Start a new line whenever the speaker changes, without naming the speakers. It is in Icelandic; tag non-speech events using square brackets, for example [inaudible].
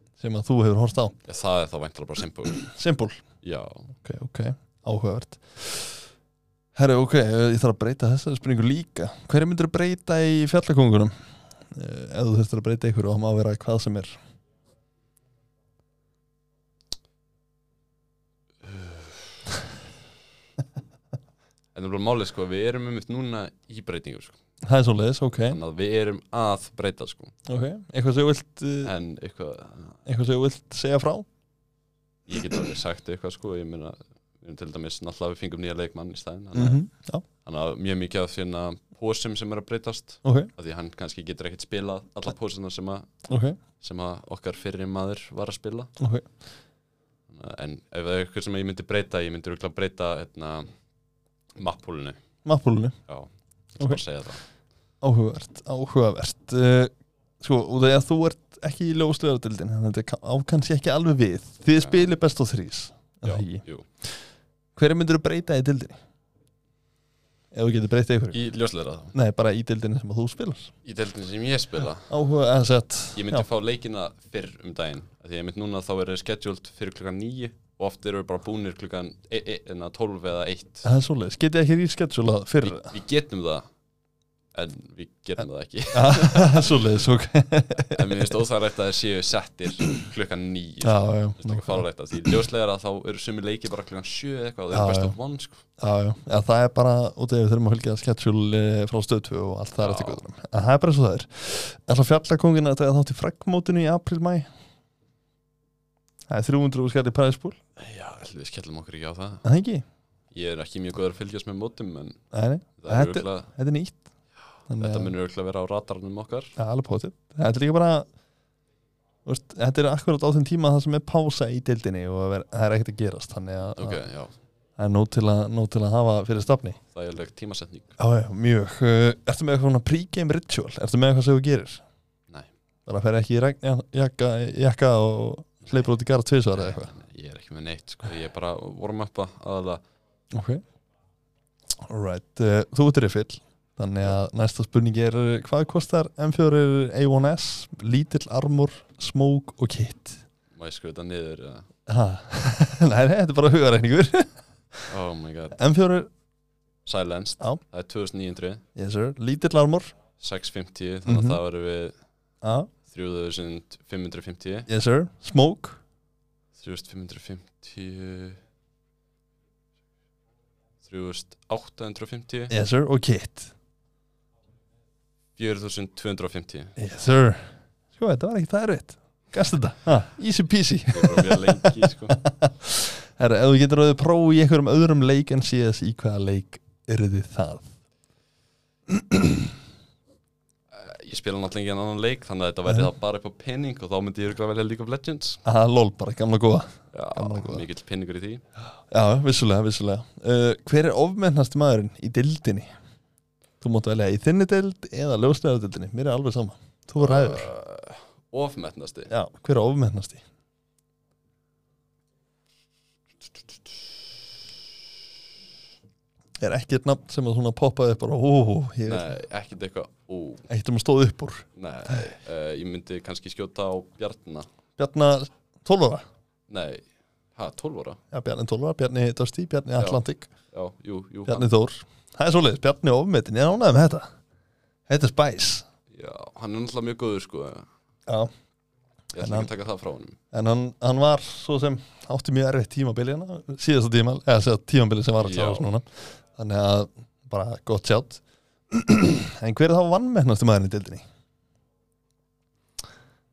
sem að þú hefur horst á
Já, það er þá væntalega bara simpul
Simple
Já,
Ok, ok, áhugavert Herru, ok, eh, ég þarf að breyta þessari spurningu líka Hverju myndir að breyta í fjallakongunum? Eh, Ef þú þurftir að breyta ykkur og það má vera hvað sem er
en það er málið sko, við erum um núna í breytingum sko.
Það er svoleiðis, ok,
Þannig að við erum að breyta sko.
ok Eitthvað sem þú vilt, eh,
En eitthvað,
eitthvað sem þú vilt segja frá?
ég get alveg sagt eitthvað sko, Ég meina, við erum til dæmis Náttúrulega við fengum nýja leikmann í stæðin Þannig
Mm
mm
-hmm. Já,
að mjög mikið að finna Pósum sem er að breytast
ok,
af Því hann kannski getur ekkert spilað alla pósuna sem, að-
ok,
sem að okkar fyrir maður var að spila
ok
Þannig að- En ef það er eitthvað sem ég myndi breyta Ég myndi rúkla breyta hérna, Mappúlinu
Mappúlinu,
Já, ég ætla
Ok.
bara að segja það
áhugavert, áhugavert Eh, Sko, og þegar þú ert ekki í ljóslegaradildin Þannig að þetta ákansi ekki alveg við Þið
Já.
spilir best á þrís
Já, jú.
Hverju myndir að breyta í dildinni? Ef þú getur breyta ykkur
Í ljósleira þá
Nei, bara í dildinni sem að þú spilar
Í deildinu sem ég spila
Áhuga, eða sett
Ég myndi fá leikina fyrr um daginn af Því ég myndi núna þá verið scheduled fyrir klukkan 9 og oft eru við bara búnir klukkan e e enna 12 eða 1
Það er svoleiðis, getið ekki rísketsjúla fyrir
Vi, Við getum það en við getum það ekki [laughs]
Það er svoleiðis, ok
en mér finnst óþægilegt að það séu settir klukkan sko. 9
Já, já,
Þetta er
nákvæmlega.
fárlegt að því ljóslegar að þá eru sumi leiki bara klukkan 7 eða eitthvað og
Já,
það er best
já.
of one sko.
já, já, já, það er bara út af því við þurfum að fylgja sketsjúli frá stöðtu og allt það er
Já.
eftir góðurum En það er bara eins og það er Ætla fjallakongin að það þátt í fraggmótinu í apríl-mæ Það er 300 skall í præðispúl,
Já, ætlum við skellum okkur ekki á það
það ekki?
Ég er ekki mjög góður að fylgjast með mótum en
Nei, nei,
það er
Þetta-
örugglega-
þetta er nýtt Þannig
þetta
að-
munur auðvitað vera á radarnum okkar
Já, alveg potið. Þetta er líka bara þú veist, Þetta er akkurat á þeim tíma það sem er pása í deildinni og það er- það er ekkert að gerast þannig að
Ok,
að
já,
það er nóg til, að, nóg til að hafa fyrir stafni
það er alveg tímasetning
Já, já, mjög Uh, Ertu með eitthvað svona pregame ritual? Ertu með eitthvað sem þú gerir?
Nei.
Bara fer ekki í regn, ja, jakka, jakka og hleypur út í garð tvisvar eða eitthvað
Nei, Ég er ekki með neitt, sko. ég er bara warm upa aðalega
Ok Alright, uh, þú ert riffill Þannig að næsta spurning er uh, hvað kostar M4 A1S lítill armor, smoke og kit?
Má ég skruta niður eða?
Ha, [laughs] nei, nei, þetta er bara [laughs] hugarækningur
Oh my god
M4,
Silenced,
Já.
það er 2900
yes sir, lítill armor
650, þannig
Mhm.
að það verður við
Já,
3550
yes sir, smoke
3550 3850
Yes sir, og kit
4250
Yes sir Sko, þetta var ekki það erfitt Gast þetta, ha, easy peasy
Ég var mjög lengi sko
[laughs] Herra, ef þú getur auðvitað próf í einhverjum öðrum leik en síðast í hvaða leik eru þið það
Eh, Ég spila náttúrulega ekki annan leik þannig að þetta verði það bara upp á penning og þá myndi ég örugglega velja League of Legends
[clears throat] Aha, lol, bara gamla góða
Já,
Gamla góða.
mikill penningur í því
Já, vissulega, vissulega uh, Hver er ofmennast maðurinn í dildinni? Þú mátt velja í þinni dild eða ljóslega dildinni, mér er alveg sama Þú ræður
uh, Ofmetnasti
Já, hver er ofmennast í? Er ekki eitt nafn sem að svona poppaði upp bara, ó, ég er
Nei, ekkert eitthvað Ú,
eitt um að stóð upp úr
nei uh, Ég myndi kannski skjóta á Bjarnina
Bjarnar 12 ára
Nei, hæ, 12 ára
Já, Bjarni 12 ára, Bjarni Dusty, Bjarni Atlantik
Já, jú, jú
Bjarni Þór Það er svoleiðis, Bjarni ofmetin, ég ánægði með þetta Þetta er spæs
hann, Já, hann er náttúrulega mjög góður sko Ég
Já,
ætla
En
ekki
hann-
að taka það frá honum
en hann, hann var svo sem átti mjög erfitt tímabili hérna síðasta tímal, eða síðasta tímabili sem var að
Já.
klárast núna þannig að bara gott sjátt [clears throat] en hver er þá vannmennast maðurinn í dildinni?